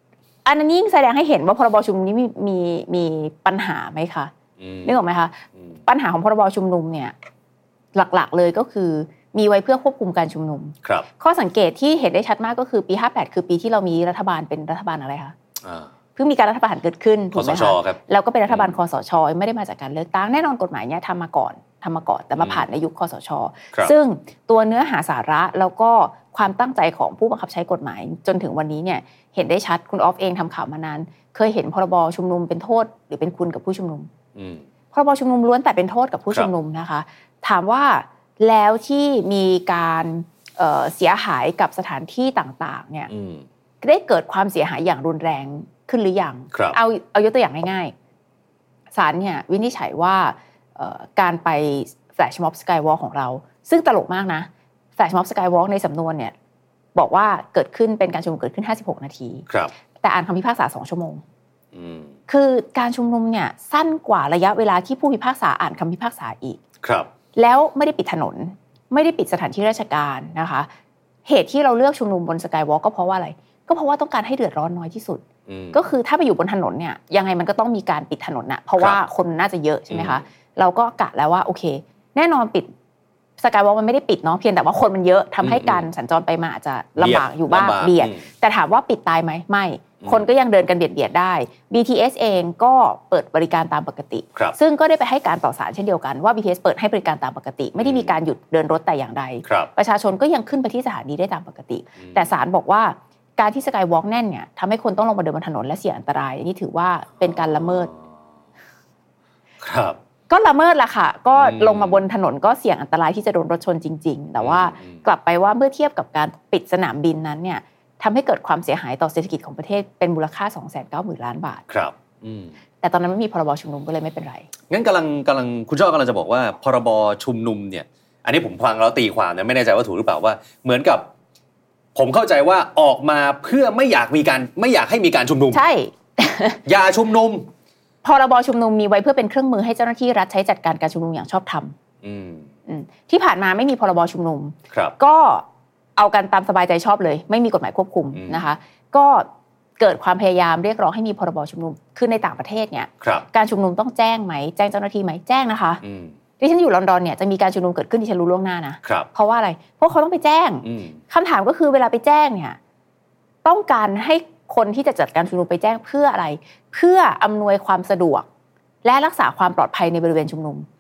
อันนั้นยิ่งแสดงให้เห็นว่าพรบชุมนุมนี้มีมีมีปัญหาไหมคะ ม นึกออกไหมคะ อืม ปัญหาของพรบชุมนุมเนี่ยหลักๆ เลยก็คือมีไว้เพื่อควบคุมการชุมนุม ครับ ข้อสังเกตที่เห็นได้ชัดมากก็คือปี 58 คือปีที่เรามีรัฐบาลเป็นรัฐบาลอะไรคะ อ่า เพิ่งมีการรัฐประหารเกิดขึ้น ค ถู อก ส ไหม ช คะ ครับ แล้วก็เป็นรัฐบาล อืม คอสชไม่ได้มาจากการเลือกตั้งแน่นอนกฎหมายเนี่ยทำมาก่อนทำมาก่อนแต่มา อืม ผ่านในยุคคอสช ครับ ซึ่งตัวเนื้อหาสาระแล้วก็ความตั้งใจของผู้บังคับใช้กฎหมาย จนถึงวันนี้เนี่ยเห็นได้ชัดคุณออฟเองทำข่าวมานาน เคยเห็นพรบชุมนุมเป็นโทษ หรือเป็นคุณกับผู้ชุมนุม พรบชุมนุมล้วนแต่เป็นโทษกับคผู้รับ ชุมนุมนะคะ ถามว่าแล้วที่มีการเอ่อเสียหายกับสถานที่ต่างๆเนี่ยได้เกิดความเสียหายอย่างรุนแรงขึ้นหรือยัง ครับ เอาเอายกตัวอย่างง่ายๆศาลเนี่ยวินิจฉัยว่าเอ่อการไปแฟลชม็อบสกายวอล์ของเรา ซึ่งตลกมากนะแฟลชม็อบสกายวอล์ในสำนวนเนี่ยบอกว่าเกิดขึ้นเป็นการชุมนุมเกิดขึ้น 56 นาที ครับ แต่อ่านคำพิพากษา 2 ชั่วโมง อืม คือการชุมนุมเนี่ยสั้นกว่าระยะเวลาที่ผู้พิพากษาอ่านคำพิพากษาอีก ครับ แล้วไม่ได้ปิดถนน ไม่ได้ปิดสถานที่ราชการนะคะ เหตุที่เราเลือกชุมนุมบนสกายวอล์กก็เพราะว่าอะไร ก็เพราะว่าต้องการให้เดือดร้อนน้อยที่สุด อืม ก็คือถ้าไปอยู่บนถนนเนี่ยยังไงมันก็ต้องมีการปิดถนนนะเพราะว่า ครับ คนน่าจะเยอะใช่ไหมคะ อืม เราก็กะแล้วว่าโอเค แน่นอนปิดสกายวอล์กมันไม่ได้ปิดเนาะเพียงแต่ว่าคนมันเยอะทำให้ อืม การสัญจรไปมาอาจจะลำบาก เบียด อยู่บ้าง ลำบาก เบียด อืม แต่ถามว่าปิดตายไหมไม่ อืม คนก็ยังเดินกันเบียดเบียดๆได้ BTS เองก็เปิดบริการตามปกติ ครับ ซึ่งก็ได้ไปให้การต่อสารเช่นเดียวกันว่า BTS เปิดให้บริการตามปกติ ไม่ได้มี อืม การหยุดเดินรถแต่อย่างใด ครับ ประชาชนก็ยังขึ้นไปที่สถานีได้ตามปกติ อืม แต่ศาลบอกว่าการที่สกายวอล์กแน่นเนี่ยทำให้คนต้องลงมาเดินบนถนนและเสี่ยงอันตรายอันนี้ถือว่าเป็นการละเมิด ครับ ก็ละเมิดละค่ะ ก็ อืม ลงมาบนถนนก็เสี่ยงอันตรายที่จะโดนรถชนจริง ๆ แต่ว่า อืม กลับไปว่าเมื่อเทียบกับการปิดสนามบินนั้นเนี่ยทำให้เกิดความเสียหายต่อเศรษฐกิจของประเทศเป็นมูลค่า 2 9 0 0 0 0 ล้านบาท ครับอืม แต่ตอนนั้นไม่มีพรบชุมนุมก็เลยไม่เป็นไร งั้นกำลังกำลังคุณช่อกำลังจะบอกว่า พรบชุมนุมเนี่ย อันนี้ผมฟังแล้วตีความนะไม่แน่ใจว่าถูกหรือเปล่าว่า เหมือนกับ ผมเข้าใจว่าออกมาเพื่อไม่อยากมีการไม่อยากให้มีการชุมนุม ใช่ อย่าชุมนุม พรบชุมนุมมีไว้เพื่อเป็นเครื่องมือให้เจ้าหน้าที่รัฐใช้จัดการการชุมนุมอย่างชอบธรรม อืม อืมที่ผ่านมาไม่มีพรบชุมนุม ครับ ก็เอากันตามสบายใจชอบเลย ไม่มีกฎหมายควบคุม อืม นะคะ ก็เกิดความพยายามเรียกร้องให้มีพรบชุมนุมขึ้นในต่างประเทศเนี่ย ครับ การชุมนุมต้องแจ้งไหมแจ้งเจ้าหน้าที่ไหมแจ้งนะคะ อืม ดิฉันอยู่ลอนดอนเนี่ยจะมีการชุมนุมเกิดขึ้นดิฉันรู้ล่วงหน้านะครับ เพราะว่าอะไรเพราะเขาต้องไปแจ้ง อืม คำถามก็คือเวลาไปแจ้งเนี่ยต้องการให้คนที่จะจัดการชุมนุมไปแจ้งเพื่ออะไร เพื่ออำนวยความสะดวก และรักษาความปลอดภัยในบริเวณชุมนุม